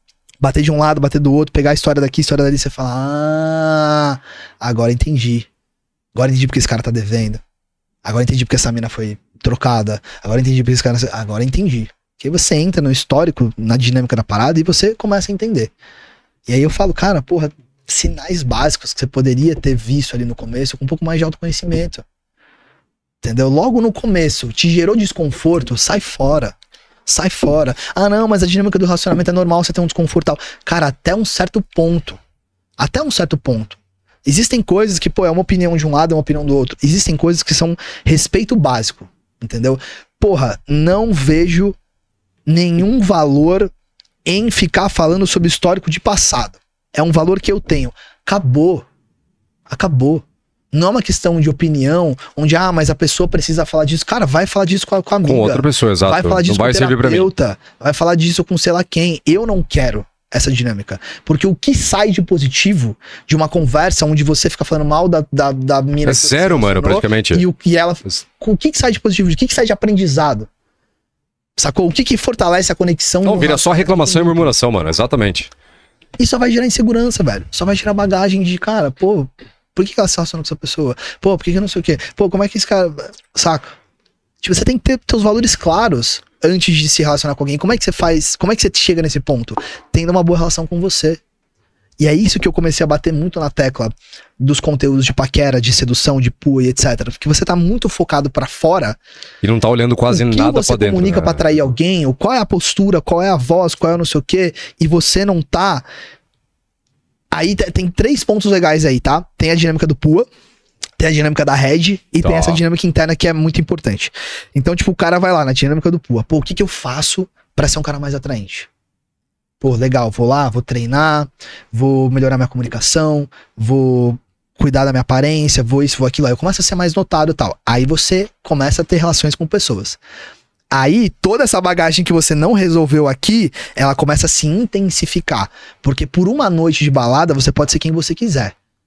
bater de um lado, bater do outro, pegar a história daqui, a história dali, você fala: Ah, agora entendi. Agora entendi porque esse cara tá devendo. Agora entendi porque essa mina foi trocada. Agora entendi porque esse cara. Agora entendi. Que você entra no histórico, na dinâmica da parada e você começa a entender. E aí eu falo, cara, porra, sinais básicos que você poderia ter visto ali no começo com um pouco mais de autoconhecimento. Entendeu? Logo no começo, te gerou desconforto, sai fora. Sai fora. Ah, não, mas a dinâmica do relacionamento é normal você ter um desconforto tal. Cara, até um certo ponto. Até um certo ponto. Existem coisas que, pô, é uma opinião de um lado, é uma opinião do outro. Existem coisas que são respeito básico. Entendeu? Porra, não vejo nenhum valor em ficar falando sobre histórico de passado. É um valor que eu tenho. Acabou. Acabou. Não é uma questão de opinião, onde, ah, mas a pessoa precisa falar disso. Cara, vai falar disso com a, com a amiga. Com outra pessoa, exato. Vai falar disso não vai com o terapeuta. Vai falar disso com sei lá quem. Eu não quero essa dinâmica. Porque o que sai de positivo de uma conversa onde você fica falando mal da, da, da mina É que zero, mano, praticamente. E, o, e ela. O que, que sai de positivo? O que, que sai de aprendizado? Sacou? O que, que fortalece a conexão? Não, vira só reclamação e murmuração, mano. Exatamente. E só vai gerar insegurança, velho. Só vai gerar bagagem de, cara, pô, por que que ela se relaciona com essa pessoa? Pô, por que não sei o quê? Pô, como é que esse cara. Saca? Tipo, você tem que ter teus valores claros antes de se relacionar com alguém. Como é que você faz? Como é que você chega nesse ponto? Tendo uma boa relação com você. E é isso que eu comecei a bater muito na tecla dos conteúdos de paquera, de sedução, de pua e etc. Porque você tá muito focado pra fora E não tá olhando quase nada você pra dentro. comunica né? pra atrair alguém, ou qual é a postura, qual é a voz, qual é o não sei o quê, e você não tá. Aí te- tem três pontos legais aí, tá? Tem a dinâmica do PUA, tem a dinâmica da Red e tem Tá. essa dinâmica interna que é muito importante. Então, tipo, o cara vai lá na dinâmica do PUA. Pô, o que que eu faço pra ser um cara mais atraente? Pô, legal, vou lá, vou treinar, vou melhorar minha comunicação, vou cuidar da minha aparência, vou isso, vou aquilo. Aí eu começo a ser mais notado e tal. Aí você começa a ter relações com pessoas. Aí, toda essa bagagem que você não resolveu aqui, ela começa a se intensificar. Porque por uma noite de balada, você pode ser quem você quiser.